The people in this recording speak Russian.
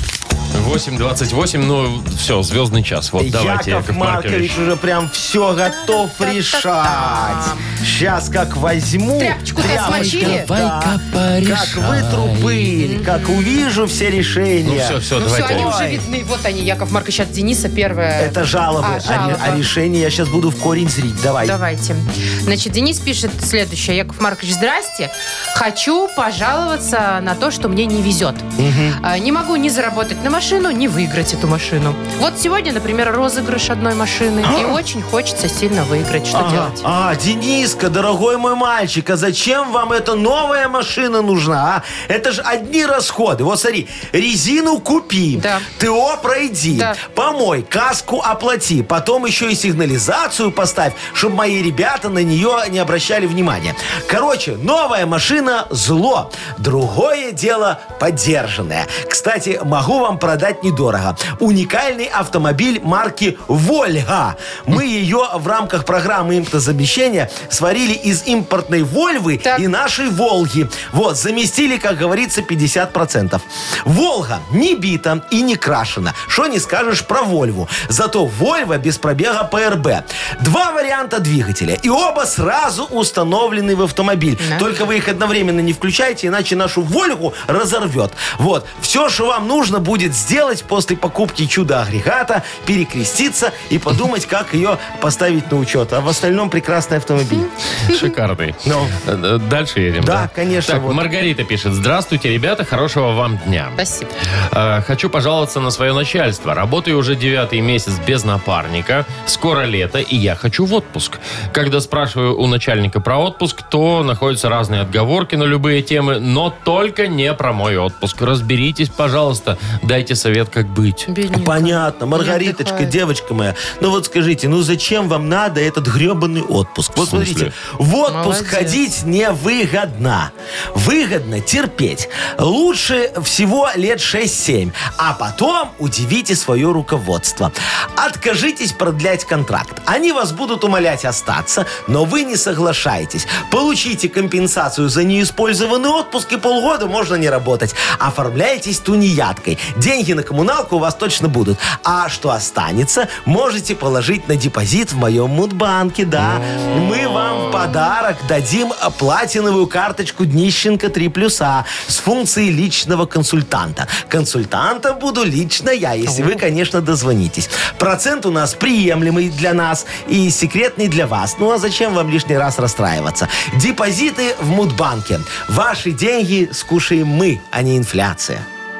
8.28, ну все, звездный час. Вот давайте, Яков, Маркович. уже прям все готов решать. Сейчас как возьму... Тряпочку-то смочили? да, порешай. Как вытру пыль, как увижу все Ну решения. все, все, Ну давайте. все, они Ой. уже видны. Вот они, Яков Маркович, от Дениса первая. Это жалобы. А, А, жалоба. а решение я сейчас буду в корень зрить. Давай. Давайте. Значит, Денис пишет следующее. Яков Маркович, здрасте. Хочу пожаловаться на то, что мне не везет. А, Не могу ни заработать на машину, ни выиграть эту машину. Вот сегодня, например, розыгрыш одной машины. И очень хочется сильно выиграть. Что Ага. делать? А, Дениска, дорогой мой мальчик, а зачем вам эта новая машина нужна, а? Это же одни расходы. Вот смотри, резину купи, Да. ТО пройди, Да. помой, каску оплати, потом еще и сигнализацию поставь, чтобы мои ребята на нее не обращали внимания. Короче, новая машина – зло. Другое дело – подержанное. Кстати, могу вам продать недорого. Уникальный автомобиль марки «Вольга». Мы ее в рамках программы импортозамещения сварили из импортной «Вольвы» Так. и нашей «Волги». Вот, заместили, как говорится, 50%. «Волга» не бита и не крашена. Что не скажешь про «Вольву». Зато «Вольва» без пробега ПРБ. Два варианта двигателя. И оба сразу установлены в автомобиль. Да. Только вы их одновременно не включаете, иначе нашу «Вольгу» разорвет. Вот. Все, что вам нужно будет сделать после покупки чудо-агрегата, перекреститься и подумать, как ее поставить на учет. А в остальном прекрасный автомобиль. Шикарный. Э, э, Дальше едем. Да, конечно, Так, вот. Маргарита пишет. Здравствуйте, ребята, хорошего вам дня. Спасибо. Э, Хочу пожаловаться на свое начальство. Работаю уже девятый месяц без напарника. Скоро лето, и я хочу в отпуск. Когда спрашиваю у начальника про отпуск, то находятся разные отговорки на любые темы, но только не про мой отпуск. Разберитесь, пожалуйста, дайте совет, как быть. Бедненькая. Понятно. Маргариточка, отдыхает. девочка моя, ну вот скажите, ну зачем вам надо этот гребаный отпуск? Вот В смысле? смотрите, в отпуск Молодец. ходить невыгодно. Выгодно терпеть. Лучше всего лет 6-7. А потом удивите свое руководство. Откажитесь продлять контракт. Они вас будут умолять остаться, но вы не соглашаетесь. Получите компенсацию за неиспользованный отпуск и полгода можно не работать. Оформляйтесь тунеядкой. Деньги на коммуналку у вас точно будут. А что останется, можете положить на депозит в моем мудбанке, да. Мы вам в подарок дадим платиновую карточку Днищенко 3 плюса с функцией личного консультанта. Консультантом буду лично я, если вы, конечно, дозвонитесь. Процент у нас приемлемый для нас и секретный для вас. Ну а зачем вам лишний раз расстраиваться? Депозиты в Мудбанке. Ваши деньги скушаем мы, а не инфляция.